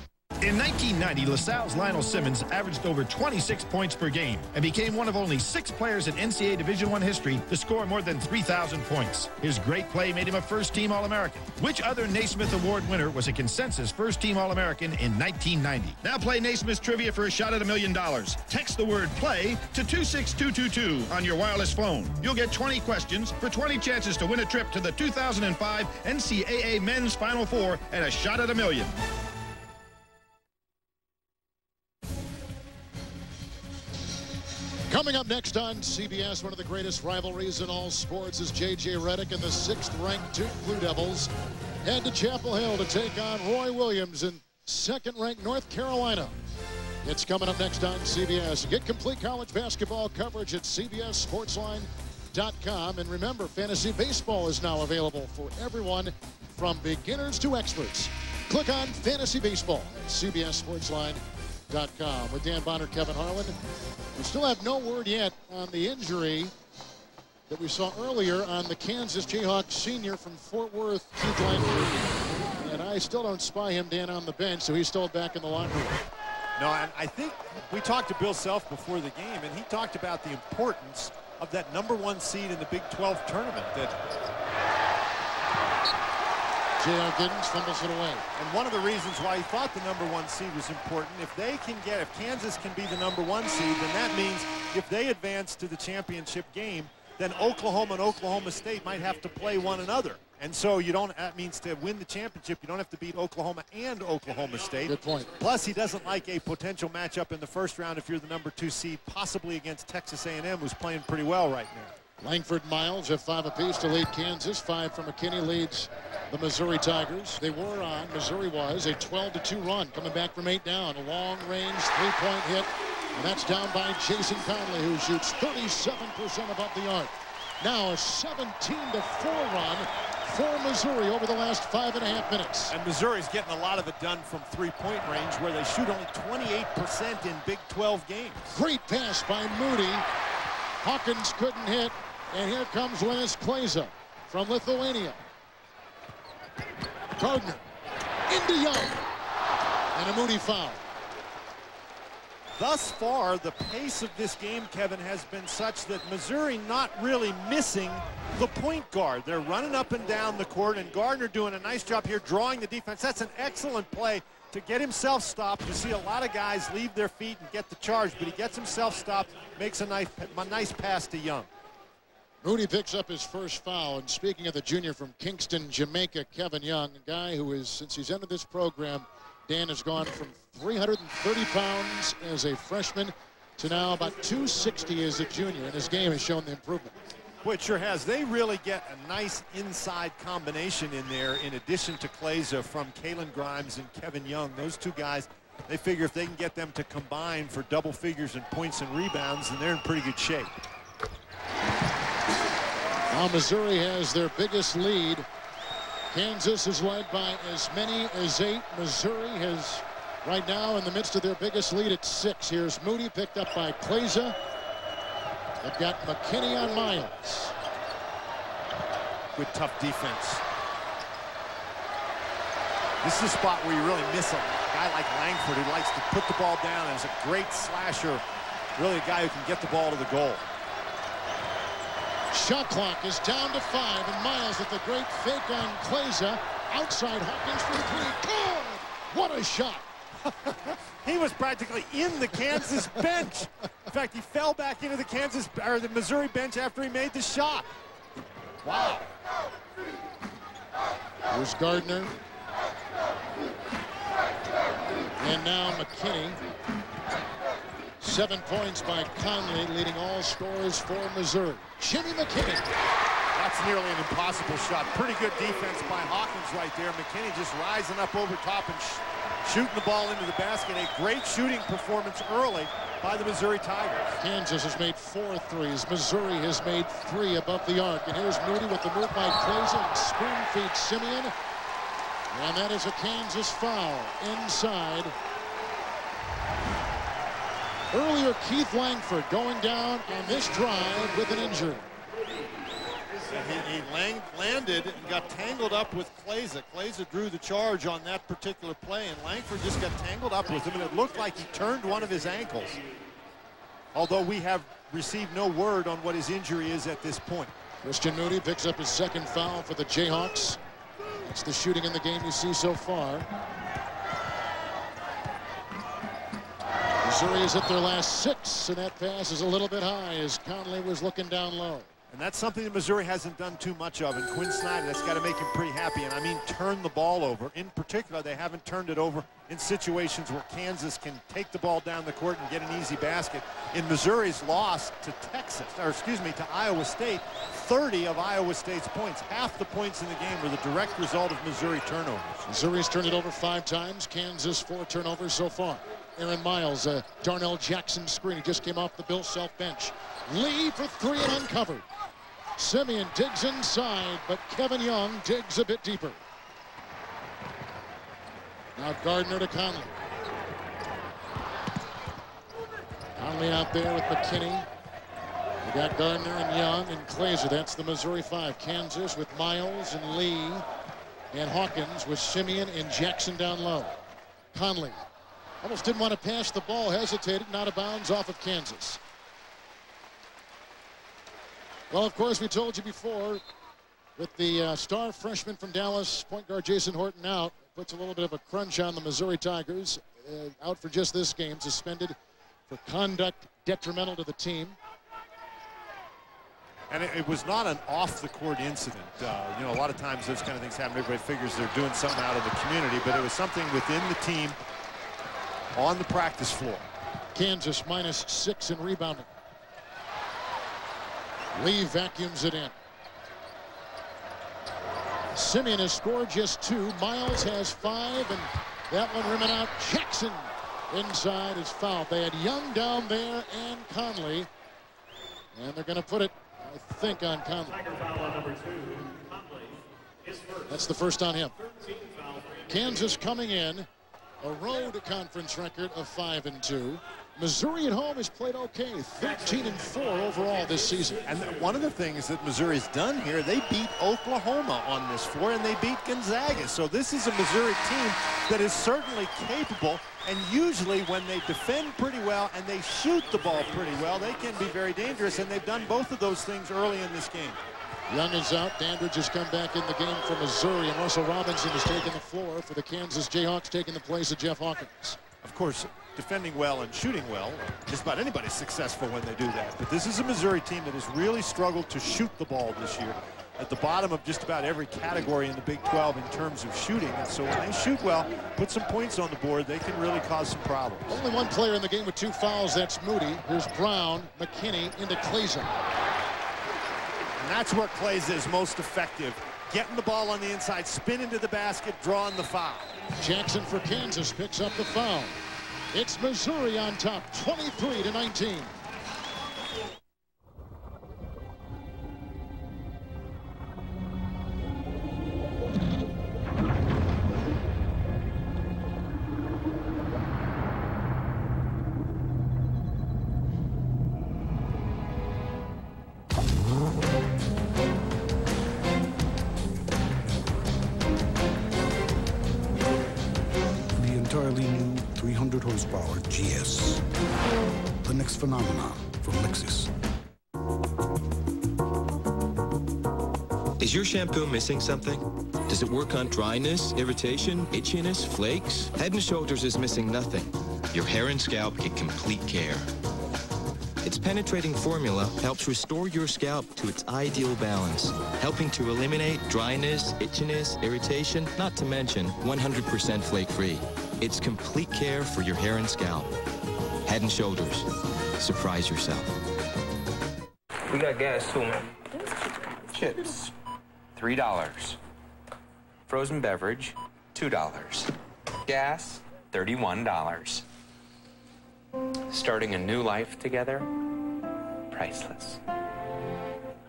In 1990, LaSalle's Lionel Simmons averaged over 26 points per game and became one of only six players in NCAA Division I history to score more than 3,000 points. His great play made him a first-team All-American. Which other Naismith Award winner was a consensus first-team All-American in 1990? Now play Naismith Trivia for a shot at a million dollars. Text the word PLAY to 26222 on your wireless phone. You'll get 20 questions for 20 chances to win a trip to the 2005 NCAA Men's Final Four and a shot at a million. Coming up next on CBS, one of the greatest rivalries in all sports is J.J. Redick and the sixth-ranked Duke Blue Devils head to Chapel Hill to take on Roy Williams in second-ranked North Carolina. It's coming up next on CBS. Get complete college basketball coverage at CBSSportsline.com. And remember, fantasy baseball is now available for everyone from beginners to experts. Click on Fantasy Baseball at CBSSportsline.com. With Dan Bonner, Kevin Harlan. We still have no word yet on the injury that we saw earlier on the Kansas Jayhawks senior from Fort Worth, Langford. And I still don't spy him, Dan, on the bench, so he's still back in the locker room. No, and I think we talked to Bill Self before the game, and he talked about the importance of that number one seed in the Big 12 tournament. That J.R. Giddens fumbles it away. And one of the reasons why he thought the number one seed was important, if they can get, if Kansas can be the number one seed, then that means if they advance to the championship game, then Oklahoma and Oklahoma State might have to play one another. And so you don't, that means to win the championship, you don't have to beat Oklahoma and Oklahoma State. Good point. Plus, he doesn't like a potential matchup in the first round if you're the number two seed, possibly against Texas A&M, who's playing pretty well right now. Langford Miles have five apiece to lead Kansas. Five for McKinney leads the Missouri Tigers. They were on, Missouri was, a 12-2 run coming back from eight down. A long-range three-point hit, and that's down by Jason Conley, who shoots 37% above the arc. Now a 17-4 run for Missouri over the last five and a half minutes. And Missouri's getting a lot of it done from three-point range where they shoot only 28% in Big 12 games. Great pass by Moody. Hawkins couldn't hit. And here comes Linas Kleiza from Lithuania. Gardner into Young. And a Moody foul. Thus far, the pace of this game, Kevin, has been such that Missouri not really missing the point guard. They're running up and down the court, and Gardner doing a nice job here drawing the defense. That's an excellent play to get himself stopped. You see a lot of guys leave their feet and get the charge, but he gets himself stopped, makes a nice, a nice pass to Young. Moody picks up his first foul. And speaking of the junior from Kingston, Jamaica, Kevin Young, a guy who is, since he's entered this program, Dan has gone from 330 pounds as a freshman to now about 260 as a junior, and his game has shown the improvement. Boy, it sure has. They really get a nice inside combination in there in addition to Kleiza from Kalen Grimes and Kevin Young. Those two guys, they figure if they can get them to combine for double figures in points and rebounds, then they're in pretty good shape. Now Missouri has their biggest lead. Kansas is led by as many as eight. Missouri has right now in the midst of their biggest lead at six. Here's Moody picked up by Kleiza. They've got McKinney on Miles. Good tough defense. This is a spot where you really miss a guy like Langford who likes to put the ball down and is a great slasher. Really a guy who can get the ball to the goal. Shot clock is down to five, and Miles with the great fake on Kleiza. Outside Hawkins for three. Good! What a shot! he was practically in the Kansas bench. In fact, he fell back into the Kansas or the Missouri bench after he made the shot. Wow. Here's Gardner. And now McKinney. Seven points by Conley, leading all scorers for Missouri. Jimmy McKinney. That's nearly an impossible shot. Pretty good defense by Hawkins right there. McKinney just rising up over top and sh shooting the ball into the basket. A great shooting performance early by the Missouri Tigers. Kansas has made four threes. Missouri has made three above the arc. And here's Moody with the move by Kleiza and spoon feed Simien. And that is a Kansas foul inside. Earlier, Keith Langford going down on this drive with an injury. He, he lang, landed and got tangled up with Kleiza. Kleiza drew the charge on that particular play, and Langford just got tangled up with him, and it looked like he turned one of his ankles. Although we have received no word on what his injury is at this point. Christian Moody picks up his second foul for the Jayhawks. It's the shooting in the game you see so far. Missouri is at their last six, and that pass is a little bit high as Conley was looking down low. And that's something that Missouri hasn't done too much of. And Quinn Snyder, that's got to make him pretty happy. And I mean turn the ball over. In particular, they haven't turned it over in situations where Kansas can take the ball down the court and get an easy basket. In Missouri's loss to Texas, or excuse me, to Iowa State, 30 of Iowa State's points, half the points in the game were the direct result of Missouri turnovers. Missouri's turned it over five times. Kansas, four turnovers so far. Aaron Miles, a Darnell Jackson screen. He just came off the Bill Self bench. Lee for three and uncovered. Simien digs inside, but Kevin Young digs a bit deeper. Now Gardner to Conley. Conley out there with McKinney. We got Gardner and Young and Kleiza. That's the Missouri five. Kansas with Miles and Lee and Hawkins with Simien and Jackson down low. Conley almost didn't want to pass the ball, hesitated, not of bounds off of Kansas. Well, of course, we told you before, with the uh, star freshman from Dallas, point guard Jason Horton out, puts a little bit of a crunch on the Missouri Tigers. Uh, out for just this game, suspended for conduct detrimental to the team. And it, it was not an off-the-court incident. Uh, you know, a lot of times those kind of things happen. Everybody figures they're doing something out of the community, but it was something within the team on the practice floor. Kansas minus six in rebounding. Lee vacuums it in. Simien has scored just two. Miles has five, and that one rimming out. Jackson inside is fouled. They had Young down there and Conley, and they're going to put it, I think, on Conley. That's the first on him. Kansas coming in, a road conference record of five and two. Missouri at home has played okay, 13 and 4 overall this season. And one of the things that Missouri's done here, they beat Oklahoma on this floor and they beat Gonzaga. So this is a Missouri team that is certainly capable and usually when they defend pretty well and they shoot the ball pretty well, they can be very dangerous and they've done both of those things early in this game. Young is out. Dandridge has come back in the game for Missouri, and Russell Robinson has taken the floor for the Kansas Jayhawks, taking the place of Jeff Hawkins. Of course, defending well and shooting well, just about anybody's successful when they do that. But this is a Missouri team that has really struggled to shoot the ball this year at the bottom of just about every category in the Big 12 in terms of shooting. And so when they shoot well, put some points on the board, they can really cause some problems. Only one player in the game with two fouls, that's Moody. Here's Brown, McKinney into Kleiza. That's where Clays is most effective. Getting the ball on the inside, spin into the basket, drawing the foul. Jackson for Kansas picks up the foul. It's Missouri on top, 23 to 19. The next phenomenon from Lexus. Is your shampoo missing something? Does it work on dryness, irritation, itchiness, flakes? Head & Shoulders is missing nothing. Your hair and scalp get complete care. Its penetrating formula helps restore your scalp to its ideal balance, helping to eliminate dryness, itchiness, irritation, not to mention 100% flake-free. It's complete care for your hair and scalp. Head and Shoulders. Surprise yourself. We got gas too, man. Chips, three dollars. Frozen beverage, two dollars. Gas, thirty-one dollars. Starting a new life together, priceless.